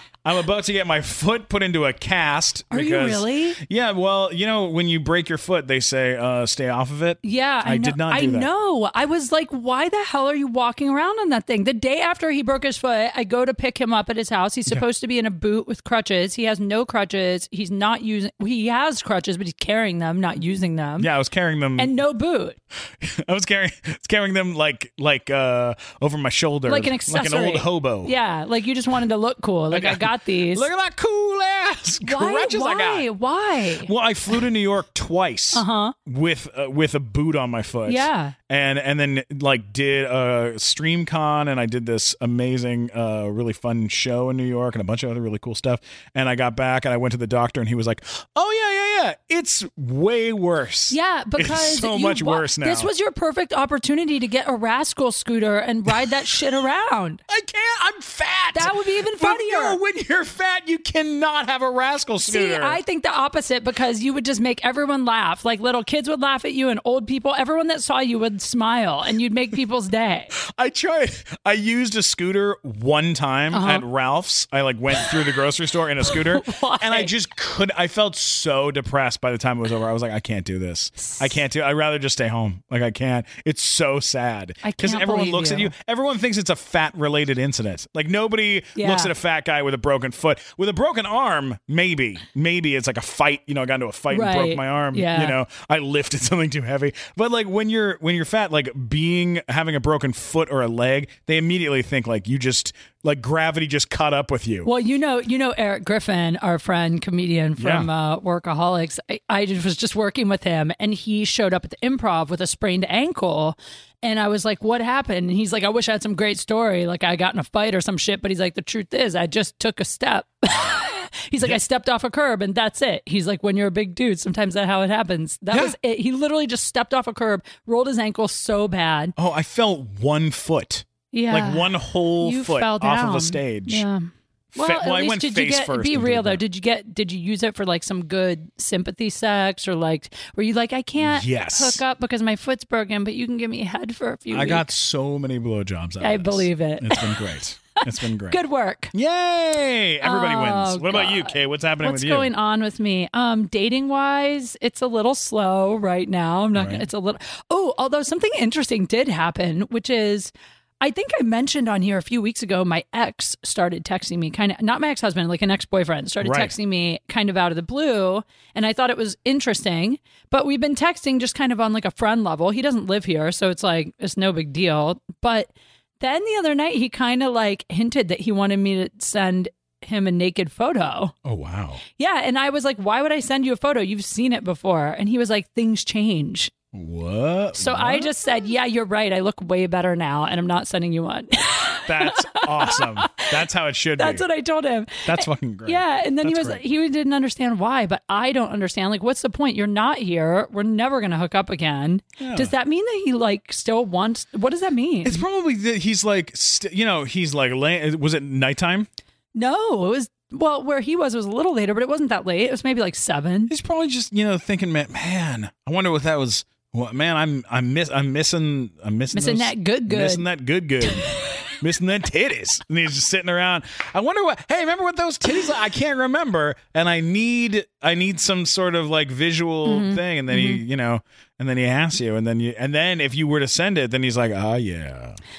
I'm about to get my foot put into a cast. Are you because, really? Yeah. Well, you know, when you break your foot, they say uh, stay off of it. yeah, I, I know. did not do I that. know. I was like, "Why the hell are you walking around on that thing?" The day after he broke his foot, I go to pick him up at his house. He's supposed to be in a boot with crutches. He has no crutches. He's not using. He has crutches, but he's carrying them, not using them, Yeah, I was carrying them. and no boot. I was carrying, was carrying them like like uh, over my shoulder, Like an accessory, like an old hobo. Yeah, like you just wanted to look cool. Like I got these. Look at that cool ass why? crutches why? I got. Why? Well, I flew to New York twice with uh, with a boot on my foot. Uh-huh. Yeah. and and then like did a stream con, and I did this amazing, uh, really fun show in New York, and a bunch of other really cool stuff. And I got back, and I went to the doctor, and he was like, "Oh yeah, yeah, yeah, it's way worse. Yeah, because it's so you much wa- worse now. This was your perfect opportunity to get a rascal scooter and ride that shit around. I can't. I'm fat. That would be even But no, funnier. when you're fat, you cannot have a rascal See, scooter. I think the opposite because you would just make everyone laugh. Like little kids would laugh at you, and old people, everyone that saw you would smile, and you'd make people's day. I tried. I used a scooter one time Uh-huh. at Ralph's. I like went through the grocery store in a scooter, Why? and I just could. I felt so depressed by the time it was over. I was like, I can't do this. I can't do. I'd rather just stay home. Like I can't. It's so sad I can't everyone believe looks at you. you. Everyone thinks it's a fat related incident. Like nobody Yeah. looks at a fat guy with a broken foot, with a broken arm. Maybe, maybe it's like a fight. You know, I got into a fight and broke Right. my arm. Yeah. You know, I lifted something too heavy. But like when you're when you're fat, like being having a broken foot or a leg, they immediately think like you just like gravity just caught up with you. Well, you know, you know Eric Griffin, our friend comedian from Yeah. uh, Workaholics. I, I just- was just working with him, and he showed up at the improv with a sprained ankle, and I was like, "What happened?" And he's like, "I wish I had some great story, like I got in a fight or some shit." But he's like, "The truth is, I just took a step." He's like, I stepped off a curb and that's it. He's like, when you're a big dude, sometimes that's how it happens. That Yeah. was it. He literally just stepped off a curb, rolled his ankle so bad. oh, I felt one foot, Yeah. like one whole You foot fell off of down. a stage. Yeah. Fa- Well, at I least went did you face get? first Be into the real though. crowd. Did you get? Did you use it for like some good sympathy sex, or like were you like I can't Yes. hook up because my foot's broken, but you can give me head for a few. I got weeks"? so many blowjobs. out of I this. believe it. It's been great. It's been great. good work. Yay! Everybody wins. Oh, What about you, God. Kay? What's happening What's with you? going on with me? Um, dating wise, it's a little slow right now. I'm not. Right. Gonna, it's a little. Oh, although something interesting did happen, which is, I think I mentioned on here a few weeks ago. My ex started texting me, kind of not my ex husband, like an ex boyfriend, started Right. texting me kind of out of the blue, and I thought it was interesting. But we've been texting just kind of on like a friend level. He doesn't live here, so it's like it's no big deal. But then the other night, he kind of like hinted that he wanted me to send him a naked photo. Oh wow! Yeah. And I was like, why would I send you a photo? You've seen it before. And he was like, things change. What? So I just said, yeah, you're right. I look way better now and I'm not sending you one. That's awesome. That's how it should That's be. what I told him. That's fucking great. Yeah. And then he That's was, great. he didn't understand why, but I don't understand. Like, what's the point? You're not here. We're never going to hook up again. Does that mean that he like still wants, what does that mean? It's probably that he's like, st- you know, he's like, la- was it nighttime? no, it was, well, where he was was a little later, but it wasn't that late. It was maybe like seven. He's probably just, you know, thinking, man, man I wonder what that was. What, man, I'm, I'm miss, I'm missing, I'm missing, Missing those- that good good. missing that good good, missing that titties. And he's just sitting around. I wonder what. Hey, remember what those titties? I can't remember, and I need, I need some sort of like visual Mm-hmm. thing. And then he, you know, and then he asks you, and then you, and then if you were to send it, then he's like, ah, yeah,